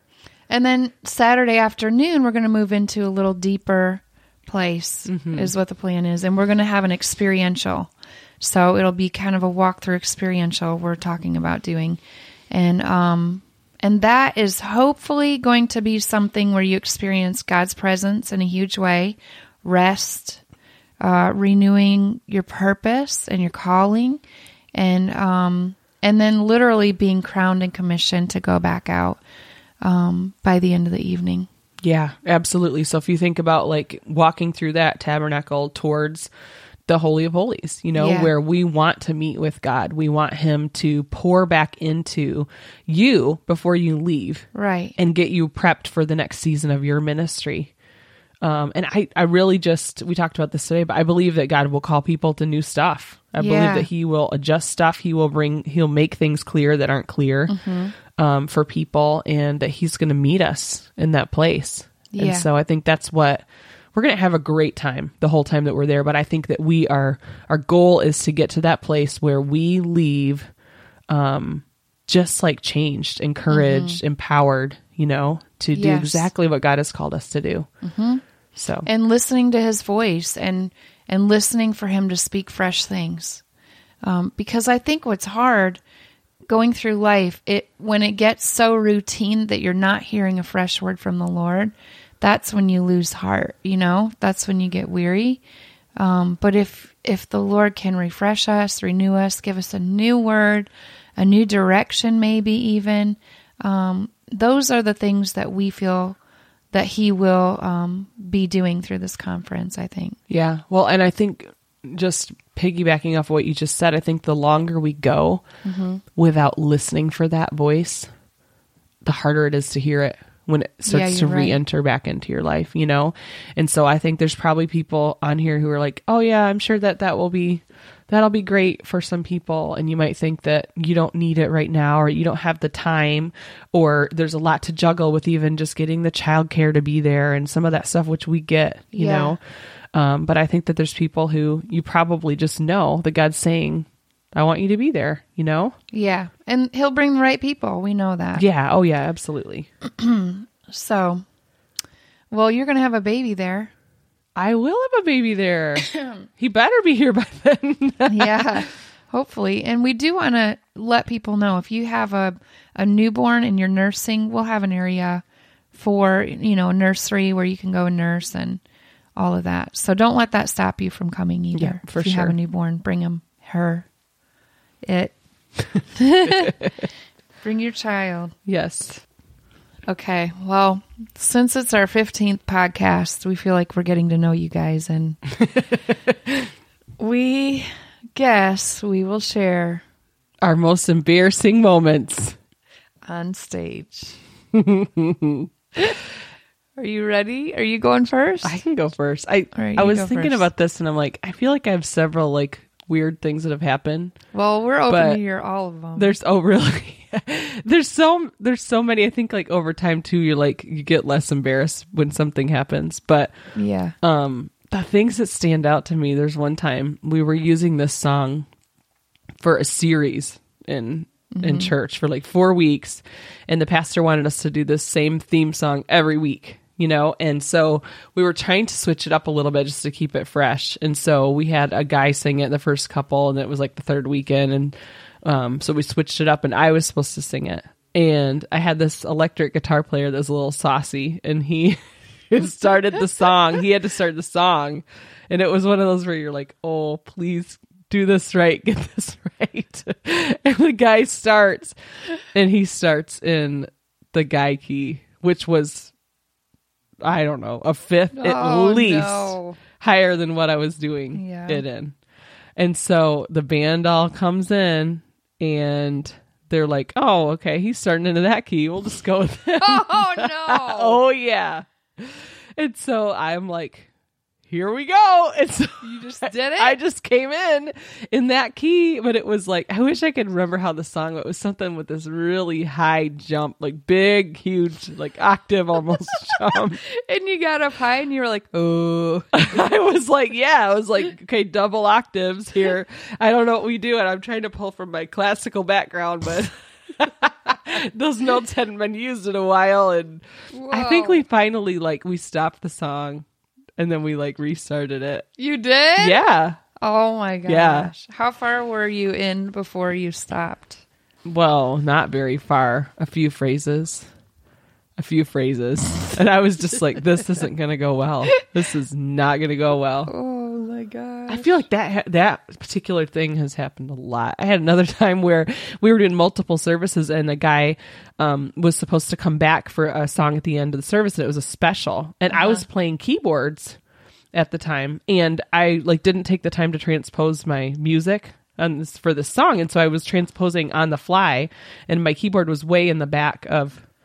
And then Saturday afternoon, we're going to move into a little deeper place, is what the plan is. And we're going to have an experiential. So it'll be kind of a walkthrough experiential we're talking about doing. And, um, and that is hopefully going to be something where you experience God's presence in a huge way, rest, uh, renewing your purpose and your calling, and um, and then literally being crowned and commissioned to go back out um, by the end of the evening. Yeah, absolutely. So if you think about like walking through that tabernacle towards the Holy of Holies, you know, Yeah. where we want to meet with God, we want Him to pour back into you before you leave Right. and get you prepped for the next season of your ministry. Um, and I, I really just, we talked about this today, but I believe that God will call people to new stuff. I Yeah. believe that He will adjust stuff. He will bring, He'll make things clear that aren't clear Mm-hmm. um, for people, and that He's going to meet us in that place. Yeah. And so I think that's what we're going to have a great time the whole time that we're there. But I think that we are, our goal is to get to that place where we leave um, just like changed, encouraged, empowered, you know, to do Mm-hmm. Yes. exactly what God has called us to do. Mm-hmm. So, and listening to his voice and and listening for him to speak fresh things um, because i think what's hard going through life it when it gets so routine that you're not hearing a fresh word from the lord that's when you lose heart you know that's when you get weary um, but if if the lord can refresh us renew us give us a new word a new direction, maybe even. Um, those are the things that we feel that he will um, be doing through this conference, I think. Yeah. Well, and I think just piggybacking off what you just said, I think the longer we go without listening for that voice, the harder it is to hear it when it starts Yeah, to right. re-enter back into your life, you know? And so I think there's probably people on here who are like, "Oh yeah, I'm sure that that will be that'll be great for some people." And you might think that you don't need it right now or you don't have the time or there's a lot to juggle with even just getting the childcare to be there and some of that stuff which we get, you Yeah. know. Um, but I think that there's people who you probably just know that God's saying, I want you to be there, you know? Yeah. And he'll bring the right people. We know that. Yeah. Oh, yeah, absolutely. So, well, you're going to have a baby there. I will have a baby there. he better be here by then. yeah, hopefully. And we do want to let people know if you have a, a newborn and you're nursing, we'll have an area for, you know, a nursery where you can go and nurse and all of that. So don't let that stop you from coming either. Yeah, for if you have a newborn, bring him, her, it. bring your child. yes. Okay. Well, since it's our 15th podcast, we feel like we're getting to know you guys and we guess we will share Our most embarrassing moments. on stage. Are you ready? Are you going first? I can go first. I right, I was thinking first. about this and I'm like, I feel like I have several like weird things that have happened. well, we're open but to hear all of them. There's oh really? there's so there's so many. I think like over time too, you're like you get less embarrassed when something happens. But yeah. um the things that stand out to me, there's one time we were using this song for a series in in church for like 4 weeks and the pastor wanted us to do this same theme song every week you know? And so we were trying to switch it up a little bit just to keep it fresh. And so we had a guy sing it the first couple and it was like the third weekend and um, so we switched it up and i was supposed to sing it. And i had this electric guitar player that was a little saucy and he started the song. He had to start the song. And it was one of those where you're like oh please do this right get this right. And the guy starts and he starts in the guy key which was i don't know a fifth at Oh, least no. higher than what i was doing Yeah. it in and so the band all comes in and they're like oh okay he's starting into that key we'll just go with it Oh no. oh yeah and so i'm like here we go and so You just did it? I just came in in that key, but it was like I wish I could remember how the song. It was something with this really high jump, like big, huge, like octave almost jump. and you got up high and you were like, "Oh." I was like, yeah, I was like, okay, double octaves here. I don't know what we do, and I'm trying to pull from my classical background, but. Those notes hadn't been used in a while, and I think we finally like we stopped the song, and then we like restarted it. You did? Yeah, Oh my gosh. Yeah. How far were you in before you stopped? Well, not very far. A few phrases. A few phrases. And I was just like, this isn't going to go well. This is not going to go well. Oh. Oh my god. I feel like that ha- that particular thing has happened a lot. I had another time where we were doing multiple services and a guy um, was supposed to come back for a song at the end of the service and it was a special. And I was playing keyboards at the time and I like didn't take the time to transpose my music on this for this song and so I was transposing on the fly and my keyboard was way in the back of